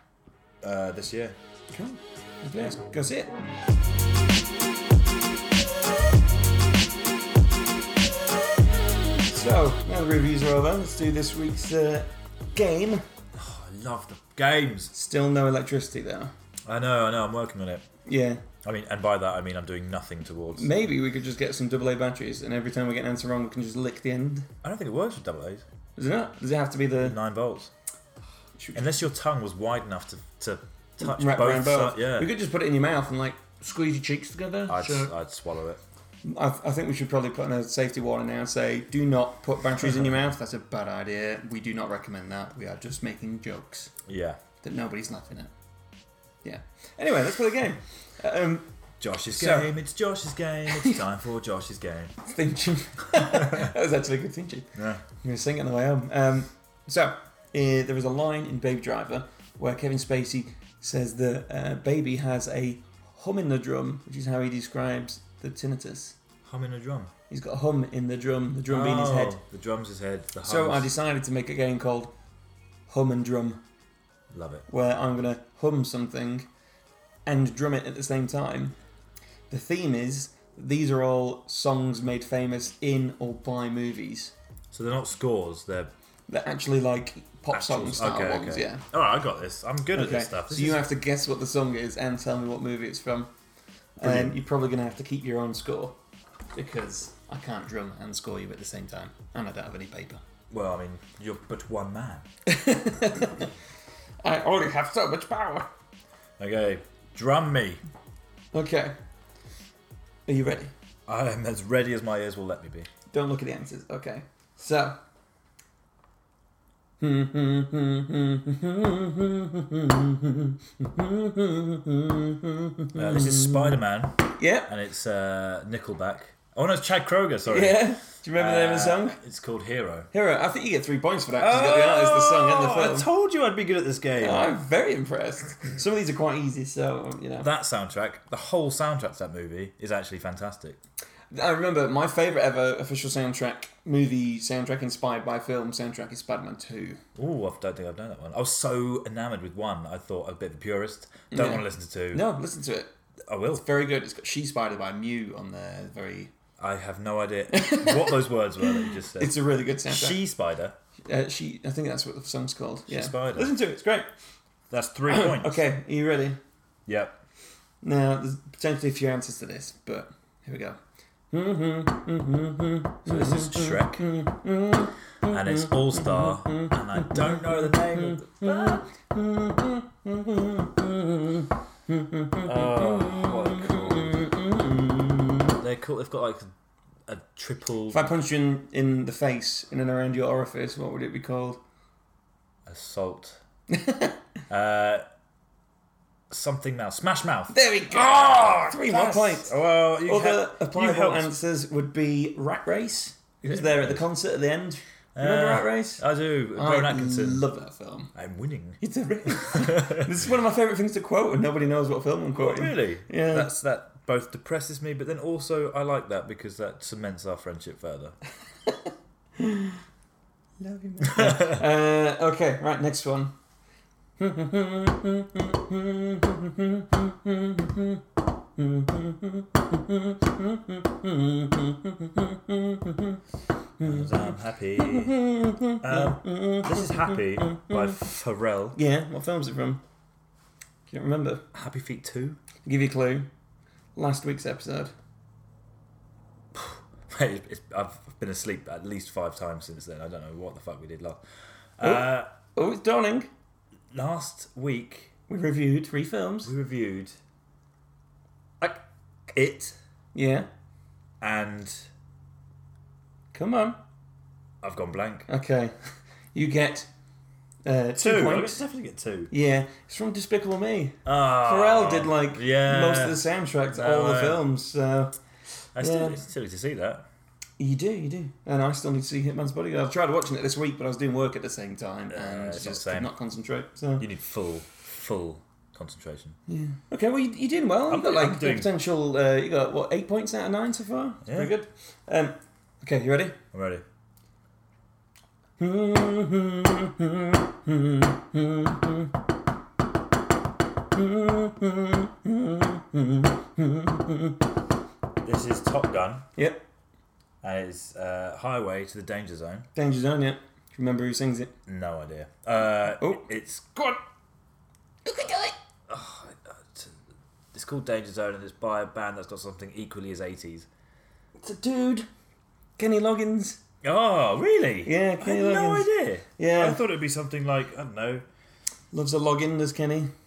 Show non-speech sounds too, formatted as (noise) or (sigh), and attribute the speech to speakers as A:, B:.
A: uh, this year.
B: Cool. Okay, let's go see it. So, now the reviews are over, let's do this week's uh, game.
A: Oh, I love the games.
B: Still no electricity, though.
A: I know, I know. I'm working on it.
B: Yeah,
A: I mean, and by that I mean I'm doing nothing towards.
B: maybe we could just get some AA batteries, and every time we get an answer wrong, we can just lick the end.
A: I don't think it works with double A's.
B: Does it not? Does it have to be the
A: Nine volts. Unless your tongue was wide enough to, to touch
B: wrap
A: both
B: around both?
A: sides. Yeah.
B: We could just put it in your mouth and like squeeze your cheeks together.
A: I'd,
B: Sure.
A: I'd swallow it.
B: I, I think we should probably put in a safety warning now. Say, do not put batteries in your mouth. That's a bad idea. We do not recommend that. We are just making jokes
A: Yeah.
B: that nobody's laughing at. Yeah. Anyway, let's play the game. Um,
A: Josh's
B: So-
A: game. It's Josh's game. (laughs) It's time for Josh's game.
B: thinking. (laughs) that was actually good thinking.
A: Yeah.
B: I'm going to sing it on the way home. Um, so, uh, there is a line in Baby Driver where Kevin Spacey says that uh, Baby has a hum in the drum, which is how he describes the tinnitus.
A: Humming a drum.
B: He's got a hum in the drum, the drum being his
A: Oh,
B: head.
A: The drum's his head. The
B: So, I
A: hums.
B: decided to make a game called Hum and Drum,
A: love it.
B: where I'm going to hum something and drum it at the same time. The theme is these are all songs made famous in or by movies.
A: So they're not scores. They're
B: They're actually like pop
A: Actual-
B: song style
A: okay,
B: ones,
A: okay.
B: yeah.
A: all right. I got this. I'm good at
B: Okay,
A: this stuff. This
B: so you
A: is-
B: have to guess what the song is and tell me what movie it's from. Um,
A: Brilliant.
B: you're probably going to have to keep your own score because I can't drum and score you at the same time, and I don't have any paper.
A: well, I mean, you're but one man.
B: I only have so much power.
A: Okay, drum me.
B: Okay. Are you ready?
A: I am as ready as my ears will let me be.
B: Don't look at the answers. Okay. So. yeah.
A: Uh, this is Spider Man, and it's uh, Nickelback. Oh no, it's Chad Kroger. Sorry.
B: Yeah. Do you remember the name of the
A: Uh,
B: song?
A: It's called Hero.
B: Hero. I think you get three points for that. 'cause you got the artist, the song, and the
A: Oh,
B: film. Oh,
A: I told you I'd be good at this game.
B: I'm very impressed. Some of these are quite easy, so you know.
A: that soundtrack, the whole soundtrack to that movie is actually fantastic.
B: I remember my favorite ever official soundtrack movie soundtrack inspired by film soundtrack is Spider-Man Two.
A: Ooh, I don't think I've known that one. I was so enamoured with one, I thought I was a bit of a purist. Don't
B: Yeah.
A: want to listen to two.
B: No, listen to it.
A: I will.
B: It's very good. It's got She Spider by Mew on there. Very.
A: I have no idea what those words were that you just said.
B: It's a really good soundtrack.
A: she spider.
B: She, uh, she I think that's what the song's called. yeah.
A: Spider.
B: Listen to it. It's great.
A: That's three points.
B: Okay, are you ready?
A: Yep.
B: Now, there's potentially a few answers to this, but here we go.
A: So this is Shrek, and it's All Star, and I don't know the name. Of the... oh, what cool. They're cool. They've got like a triple
B: If I punched you in, in the face in and around your orifice, what would it be called?
A: assault. uh, something mouth. Smash mouth.
B: There we go. Three more
A: Yes.
B: points.
A: Well, you
B: Other
A: had- you
B: applicable
A: helped.
B: answers would be Rat Race. It was there at the concert at the end. Remember
A: Uh,
B: Rat Race?
A: I do.
B: I
A: Rowan Atkinson.
B: love that film.
A: I'm winning. (laughs)
B: It's a (laughs) this is one of my favourite things to quote, and nobody knows what film I'm quoting.
A: Really?
B: Yeah.
A: That's that both depresses me, but then also I like that because that cements our friendship further.
B: Love (laughs) you, man. uh, okay, right, next one.
A: Because I'm
B: (laughs)
A: happy. Um, this is Happy by Pharrell.
B: Yeah, what film's it from? Can't remember.
A: Happy Feet 2?
B: I'll give you a clue. Last week's episode.
A: Mate, (laughs) it's, I've been asleep at least five times since then. I don't know what the fuck we did last. Uh,
B: Oh, it's Dawning.
A: last week
B: We reviewed three films.
A: we reviewed like, It
B: Yeah,
A: and
B: come on.
A: I've gone blank.
B: Okay, (laughs) you get uh, two,
A: I
B: points.
A: definitely get two.
B: Yeah, it's from Despicable Me.
A: Oh,
B: Pharrell did like
A: yeah.
B: most of the soundtrack to
A: No
B: all the
A: way.
B: films. So
A: I still,
B: yeah.
A: still need to see that.
B: you do, you do. And I still need to see Hitman's Bodyguard. I tried watching it this week, but I was doing work at the same time and
A: it's not
B: just
A: the
B: could
A: same.
B: not concentrate. So
A: You need full, full concentration.
B: yeah. Okay, well you, you're doing well. You
A: I'm-
B: got
A: I'm
B: like
A: doing-
B: a potential. Uh, you got what eight points out of nine so far.
A: Yeah.
B: Very good. Um, okay, you ready? (laughs)
A: I'm ready. This is Top Gun,
B: Yep.
A: and it's uh, Highway to the Danger Zone.
B: Danger Zone. Yep. Remember who sings it?
A: No idea. Uh,
B: Oh.
A: It's
B: Go on. You can do it.
A: it's called Danger Zone, and it's by a band that's got something equally as 80s.
B: It's a dude. Kenny Loggins.
A: Oh, really?
B: Yeah,
A: I
B: Kenny
A: had no
B: Loggins.
A: idea. I
B: Yeah.
A: thought it'd be something like I don't
B: (laughs)
A: know.
B: Loves a login, does Kenny?